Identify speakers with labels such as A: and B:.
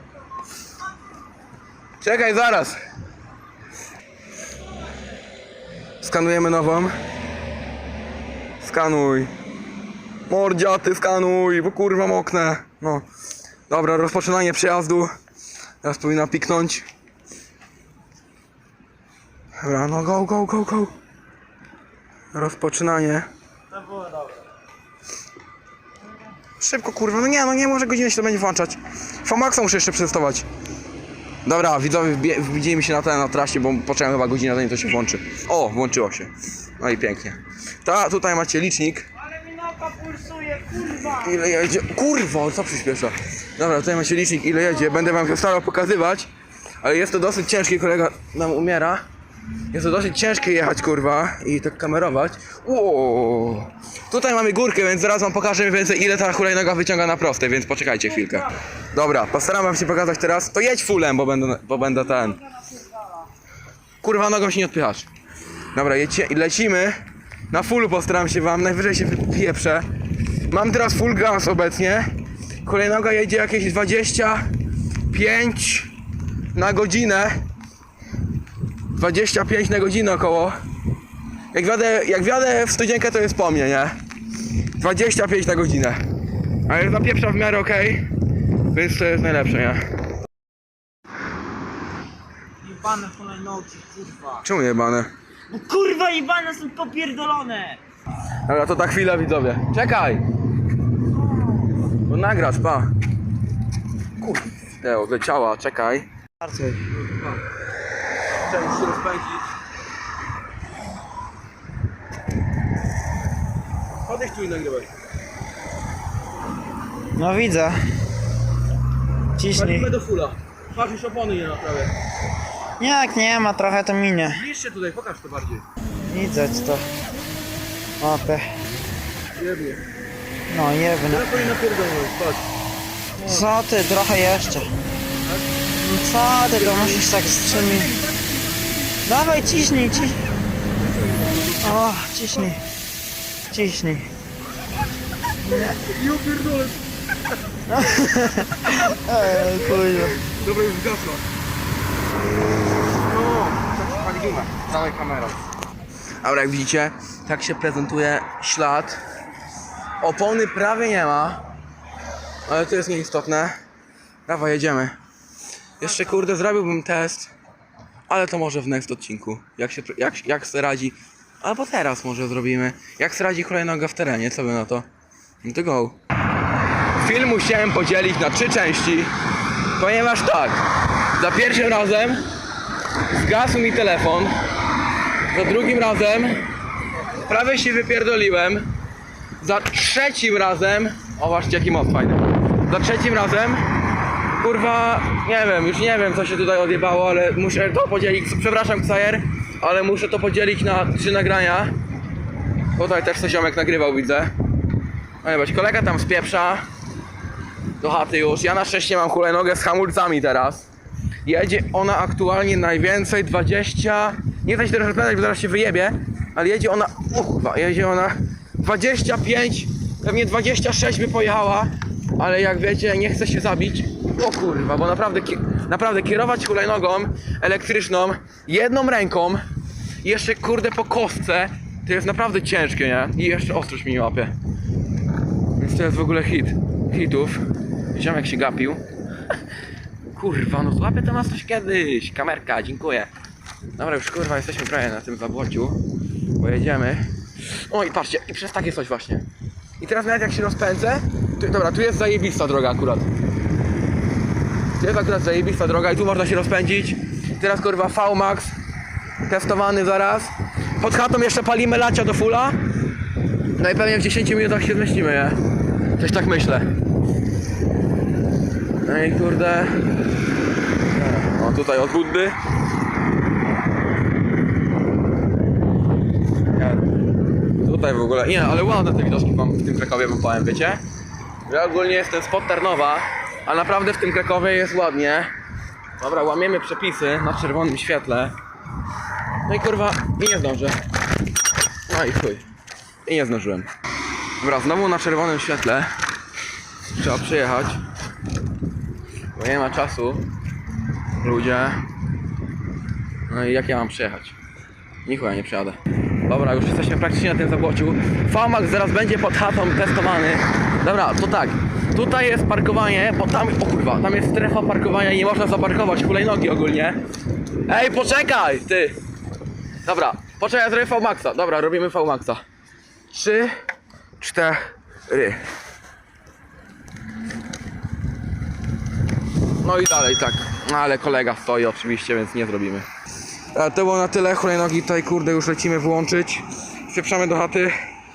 A: Czekaj, zaraz. Skanujemy nową. Skanuj. Mordziaty, skanuj, bo kurwa moknę. No. Dobra, rozpoczynanie przejazdu. Teraz powinna piknąć. Dobra, no go, go, go, go. Rozpoczynanie. Szybko kurwa, no nie, no nie może godzinę się to będzie włączać. Famaxa muszę jeszcze przetestować. Dobra, widzowie, wbie- wbijemy się na ten, na trasie, bo poczekam chyba godzinę, zanim to się włączy. O, włączyło się. No i pięknie. Ta, tutaj macie licznik.
B: Ale mi noga pulsuje, kurwa!
A: Ile jedzie? Kurwa, co przyspiesza? Dobra, tutaj macie licznik, ile jedzie. Będę wam się starał pokazywać. Ale jest to dosyć ciężkie, kolega nam umiera. Jest to dosyć ciężkie jechać, kurwa, i tak kamerować. Uuu. Tutaj mamy górkę, więc zaraz wam pokażę więcej, ile ta hulajnoga wyciąga na prostej, więc poczekajcie chwilkę. Dobra, postaram wam się pokazać teraz. To jedź fullem, bo będę, bo będę ten. Kurwa, nogą się nie odpychasz. Dobra, jedźcie i lecimy. Na fullu postaram się wam, najwyżej się wypieprzę. Mam teraz full gas obecnie. Kolejnoga jedzie jakieś 25 na godzinę. 25 na godzinę około. Jak wiadę, jak wiadę w studzienkę to jest po mnie, nie? 25 na godzinę. Ale zapieprza w miarę okej. Więc to jest najlepsze, nie?
B: Jebane hulajnogi, kurwa.
A: Czemu jebane?
B: Bo kurwa jebane są popierdolone!
A: Dobra, to ta chwila widzowie. Czekaj! Bo nagrasz, pa. Kurde, odleciała, czekaj.
B: Bardziej.
A: Chciałem się rozpędzić. Chodeś tu i nagrywaj.
B: No widzę. Ciśnij.
A: Walimy do fula. Patrz, już opony nie naprawię.
B: Nie, jak nie ma, trochę to minie.
A: Bliż się tutaj, pokaż to bardziej.
B: Widzę to. Opę.
A: Jebie.
B: No jebne.
A: Teraz powinien napierdolnąć, patrz.
B: Co ty, trochę jeszcze. No co ty, to musisz tak strzelnie. Dawaj, ciśnij, ciśnij. O, ciśnij. Ciśnij.
A: Jo pierdolę.
B: Eee, kurwa.
A: Dobra, już zgasła. No, tak pali gumę. Całej kamerą. Dobra, jak widzicie, tak się prezentuje ślad. Opony prawie nie ma. Ale to jest nieistotne. Dawaj, jedziemy. Jeszcze kurde, zrobiłbym test. Ale to może w next odcinku. Jak się, jak, jak se radzi. Albo teraz może zrobimy. Jak se radzi hulajnoga w terenie, co by na to? No to go. Film musiałem podzielić na trzy części, ponieważ tak, za pierwszym razem zgasł mi telefon, za drugim razem prawie się wypierdoliłem, za trzecim razem, o właśnie jaki most fajny, za trzecim razem, kurwa, nie wiem, już nie wiem co się tutaj odjebało, ale muszę to podzielić, przepraszam Ksajer, ale muszę to podzielić na trzy nagrania, tutaj też coś ziomek nagrywał widzę, no bo kolega tam spieprza, do chaty już. Ja na szczęście mam hulajnogę z hamulcami teraz. Jedzie ona aktualnie najwięcej 20. Nie chcę się teraz rozpędzać, bo zaraz się wyjebie, ale jedzie ona. Kurwa, jedzie ona 25, pewnie 26 by pojechała, ale jak wiecie, nie chce się zabić. O kurwa, bo naprawdę, naprawdę kierować hulajnogą elektryczną jedną ręką jeszcze kurde po kostce, to jest naprawdę ciężkie, nie? I jeszcze ostrość mi łapie. Więc to jest w ogóle hit. Hitów. Ziomek się gapił. Kurwa, no złapię to nas coś kiedyś. Kamerka, dziękuję. Dobra, już kurwa, jesteśmy prawie na tym zabłociu. Pojedziemy. O i patrzcie, i przez takie coś właśnie. I teraz nawet jak się rozpędzę, tu, dobra, tu jest zajebista droga akurat. Jest akurat zajebista droga i tu można się rozpędzić. Teraz kurwa V-Max, testowany zaraz. Pod chatą jeszcze palimy lacia do fula. No i pewnie w 10 minutach się zmieścimy, nie? Coś tak myślę. No i kurde. O tutaj od Buddy. Tutaj w ogóle. Nie, ale ładne te widoczki mam w tym Krakowie wam powiem, wiecie? Ja ogólnie jestem spod Tarnowa, a naprawdę w tym Krakowie jest ładnie. Dobra, łamiemy przepisy na czerwonym świetle. No i kurwa, i nie zdążę. No i chuj. I nie zdążyłem. Dobra, znowu na czerwonym świetle. Trzeba przyjechać. Bo nie ma czasu. Ludzie. No i jak ja mam przyjechać? Nichuja nie przyjadę. Dobra, już jesteśmy praktycznie na tym zabłociu. Famax zaraz będzie pod chatą testowany. Dobra, to tak. Tutaj jest parkowanie, bo tam, o kurwa, tam jest strefa parkowania i nie można zaparkować hulajnogi ogólnie. Ej, poczekaj, ty! Dobra, poczekaj, zrobię V-Maxa. Dobra, robimy V-Maxa. Trzy, cztery. No i dalej tak. No ale kolega stoi oczywiście, więc nie zrobimy. A to było na tyle. Hulajnogi tutaj kurde już lecimy włączyć. Wpieprzamy do chaty.